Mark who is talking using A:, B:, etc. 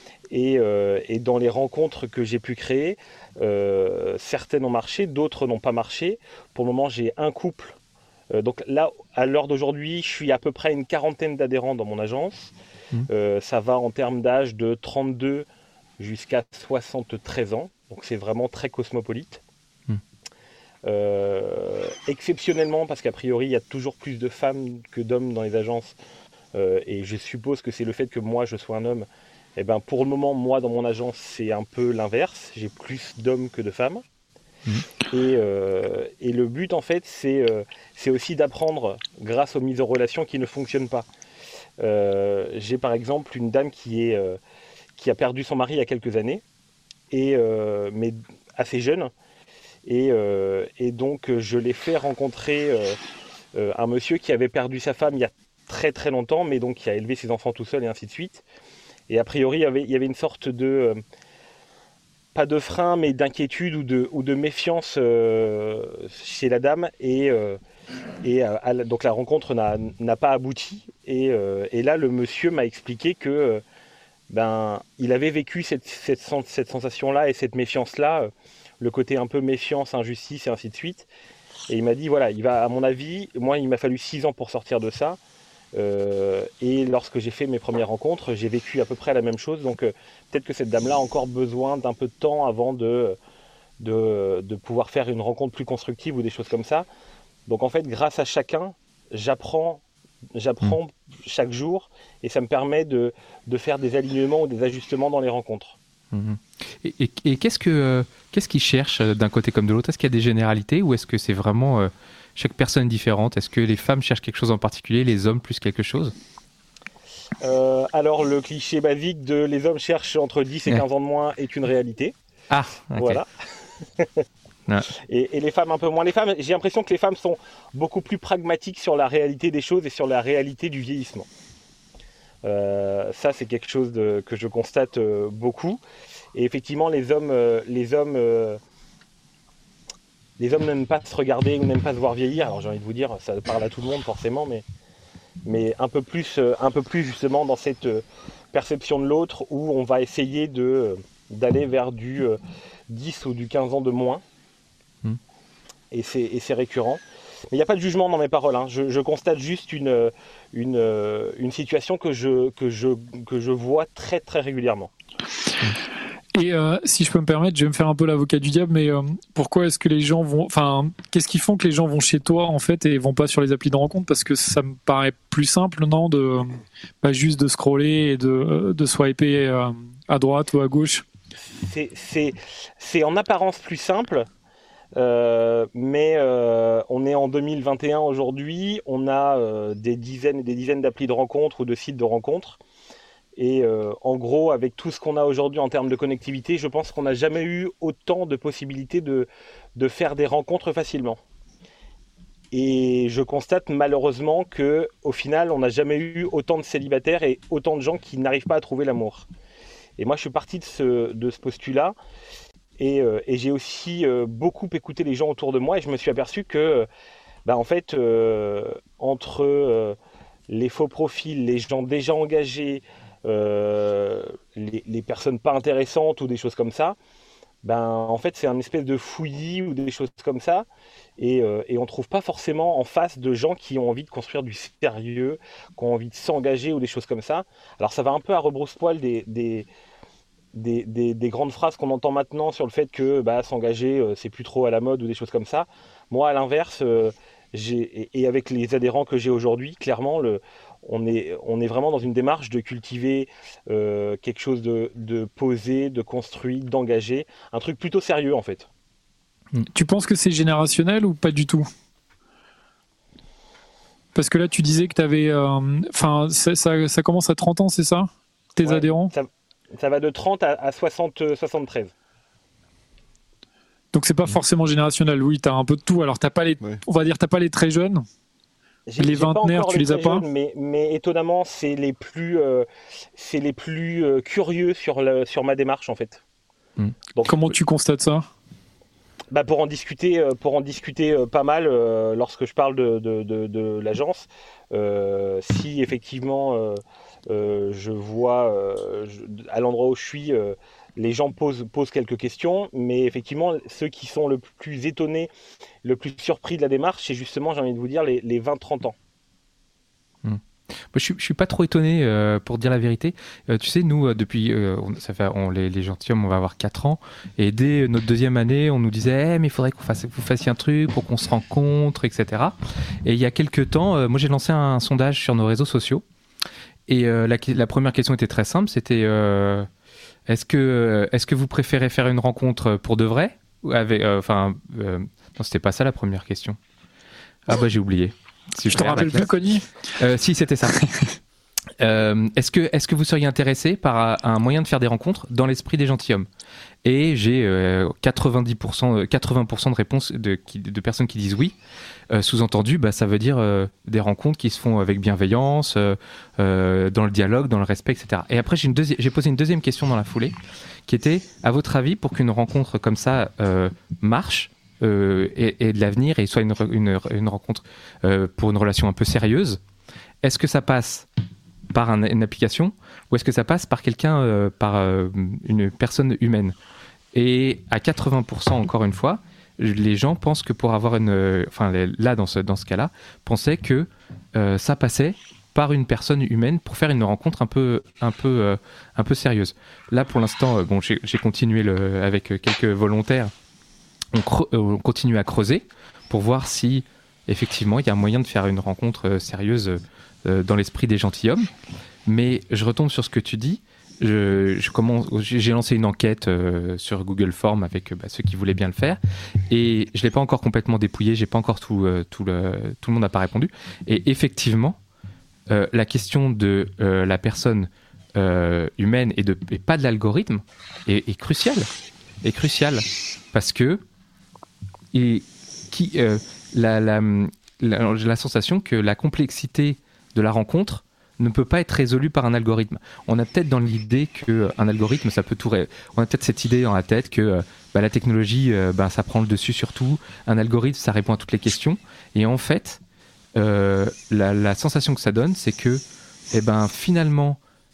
A: Et, et dans les rencontres que j'ai pu créer, certaines ont marché, d'autres n'ont pas marché. Pour le moment j'ai un couple donc là, à l'heure d'aujourd'hui, je suis à peu près une quarantaine d'adhérents dans mon agence. Mmh. ça va en termes d'âge de 32 jusqu'à 73 ans. Donc c'est vraiment très cosmopolite. Mmh. exceptionnellement, parce qu'a priori, il y a toujours plus de femmes que d'hommes dans les agences, et je suppose que c'est le fait que moi je sois un homme eh ben, pour le moment, moi, dans mon agence, c'est un peu l'inverse. J'ai plus d'hommes que de femmes. Mhm. Euh, et, le but, en fait, euh, c'est aussi d'apprendre grâce aux mises en relation qui ne fonctionnent pas. Euh, j'ai par exemple une dame qui, est, qui a perdu son mari il y a quelques années, et, mais assez jeune. Et, et donc, je l'ai fait rencontrer un monsieur qui avait perdu sa femme il y a très très longtemps, mais donc qui a élevé ses enfants tout seul et ainsi de suite. Et a priori, il y avait, une sorte de. Euh, pas de frein, mais d'inquiétude ou de, ou de méfiance euh, chez la dame. Et, euh, et donc la rencontre n'a pas abouti. Et, là, le monsieur m'a expliqué que. Ben, il avait vécu cette, cette, sensation-là et cette méfiance-là, le côté un peu méfiance, injustice et ainsi de suite. Et il m'a dit voilà, il va, à mon avis, moi, il m'a fallu six ans pour sortir de ça. Euh, et lorsque j'ai fait mes premières rencontres, j'ai vécu à peu près la même chose. Donc euh, peut-être que cette dame-là a encore besoin d'un peu de temps avant de, de, pouvoir faire une rencontre plus constructive ou des choses comme ça. Donc en fait, grâce à chacun, j'apprends j'apprends mmh. chaque jour et ça me permet de, de, faire des alignements ou des ajustements dans les rencontres.
B: Mmh. Et, et, qu'est-ce que euh, qu'est-ce qu'ils cherchent d'un côté comme de l'autre? Est-ce qu'il y a des généralités ou est-ce que c'est vraiment chaque personne différente? Est-ce que les femmes cherchent quelque chose en particulier, les hommes plus quelque chose?
A: Euh, alors le cliché basique de les hommes cherchent entre 10 et 15 ans de moins est une réalité.
B: Ah,
A: voilà. et, les femmes un peu moins. Les femmes, j'ai l'impression que les femmes sont beaucoup plus pragmatiques sur la réalité des choses et sur la réalité du vieillissement. Euh, ça, c'est quelque chose que je constate euh, beaucoup. Et effectivement, les hommes, les hommes les hommes n'aiment pas se regarder ou n'aiment pas se voir vieillir. Alors j'ai envie de vous dire, ça parle à tout le monde forcément, mais, un, peu plus, euh, un peu plus justement dans cette euh, perception de l'autre où on va essayer de, euh, d'aller vers du 10 ou du 15 ans de moins. Et, c'est, récurrent. Mais il n'y a pas de jugement dans mes paroles. Hein. Je, constate juste une, une, une, situation que je, que, je, que je vois très très régulièrement.
C: Et euh, si je peux me permettre, je vais me faire un peu l'avocat du diable, mais euh, pourquoi est-ce que les gens vont, enfin, qu'est-ce qui font que les gens vont chez toi en fait et vont pas sur les applis de rencontre? Parce que ça me paraît plus simple, non, de pas juste de scroller et de, de swiper euh, à droite ou à gauche?
A: C'est en apparence plus simple, mais on est en 2021 aujourd'hui, on a des dizaines et des dizaines d'applis de rencontres ou de sites de rencontres. Et euh, en gros, avec tout ce qu'on a aujourd'hui en termes de connectivité, je pense qu'on n'a jamais eu autant de possibilités de, de, faire des rencontres facilement. Et je constate malheureusement que au final, on n'a jamais eu autant de célibataires et autant de gens qui n'arrivent pas à trouver l'amour. Et moi, je suis parti de ce, de ce postulat. Et, euh, et j'ai aussi euh, beaucoup écouté les gens autour de moi et je me suis aperçu que, bah, en fait, entre les faux profils, les gens déjà engagés, euh, les, personnes pas intéressantes ou des choses comme ça, ben en fait c'est un espèce de fouillis ou des choses comme ça, et, euh, et on trouve pas forcément en face de gens qui ont envie de construire du sérieux, qui ont envie de s'engager ou des choses comme ça. Alors ça va un peu à rebrousse-poil des des, des, grandes phrases qu'on entend maintenant sur le fait que bah, s'engager, euh, c'est plus trop à la mode ou des choses comme ça. Moi, à l'inverse, et, et, avec les adhérents que j'ai aujourd'hui, clairement, le, on est, on est vraiment dans une démarche de cultiver euh, quelque chose de, posé, de construit, d'engagé, un truc plutôt sérieux en fait.
C: Tu penses que c'est générationnel ou pas du tout? Parce que là, tu disais que tu avais. Euh, enfin, ça, commence à 30 ans, c'est ça? Tes adhérents?
A: Ça, va de 30 à, 60, 73.
C: Donc c'est pas forcément générationnel, oui, tu as un peu de tout. Alors t'as pas les, on va dire, t'as pas les très jeunes, les vingtenaires, tu les as pas
A: mais, étonnamment, c'est les plus, euh, c'est les plus euh, curieux sur, sur ma démarche en fait.
C: Hmm. Donc, Comment tu constates ça?
A: bah pour en discuter, euh, pour en discuter pas mal lorsque je parle de, de, de, l'agence. si effectivement je vois à l'endroit où je suis les gens posent, quelques questions, mais effectivement, ceux qui sont le plus étonnés, le plus surpris de la démarche, c'est justement, j'ai envie de vous dire, les, les 20-30 ans.
B: Je ne suis pas trop étonné, euh, pour dire la vérité. Euh, tu sais, nous, euh, depuis, ça fait, on, les, les, gentilshommes, on va avoir 4 ans. Et dès notre deuxième année, on nous disait, eh, mais il faudrait qu'on fasse, vous fassiez un truc pour qu'on se rencontre, etc. Et il y a quelques temps, moi, j'ai lancé un, sondage sur nos réseaux sociaux. Et la, la, première question était très simple, c'était est-ce que, est-ce que vous préférez faire une rencontre pour de vrai avec, Enfin, non, c'était pas ça la première question. Ah bah j'ai oublié.
C: Je te rappelle plus, Conny
B: euh, Si, c'était ça. Euh, est-ce que, est que vous seriez intéressé par un moyen de faire des rencontres dans l'esprit des gentilshommes? Et j'ai 90%, 80% de réponses de, personnes qui disent oui. Euh, sous-entendu, bah, ça veut dire des rencontres qui se font avec bienveillance, dans le dialogue, dans le respect, etc. Et après, j'ai, posé une deuxième question dans la foulée, qui était, à votre avis, pour qu'une rencontre comme ça marche, euh, et, de l'avenir et soit une, rencontre euh, pour une relation un peu sérieuse, est-ce que ça passe par une application ou est-ce que ça passe par quelqu'un, euh, par une personne humaine? Et à 80% encore une fois, les gens pensent que pour avoir une, enfin là dans ce dans ce cas-là, pensaient que ça passait par une personne humaine pour faire une rencontre un peu un peu un peu sérieuse. Là pour l'instant, bon j'ai continué avec quelques volontaires euh, on, continue à creuser pour voir si effectivement il y a moyen de faire une rencontre euh, sérieuse euh, dans l'esprit des gentilshommes. Mais je retombe sur ce que tu dis. Je, j'ai lancé une enquête sur Google Form avec bah, ceux qui voulaient bien le faire et je l'ai pas encore complètement dépouillé, j'ai pas encore tout, tout, le, tout le monde n'a pas répondu. Et effectivement, la question de la personne humaine et, de, pas de l'algorithme est, cruciale, est cruciale parce que et qui euh, la, la, j'ai la sensation que la complexité de la rencontre ne peut pas être résolue par un algorithme. On a peut-être dans l'idée qu'un euh, algorithme, ça peut tout. On a peut-être cette idée dans la tête que euh, bah, la technologie, bah, ça prend le dessus sur tout. Un algorithme, ça répond à toutes les questions. Et en fait, la, sensation que ça donne, c'est que, eh ben, finalement,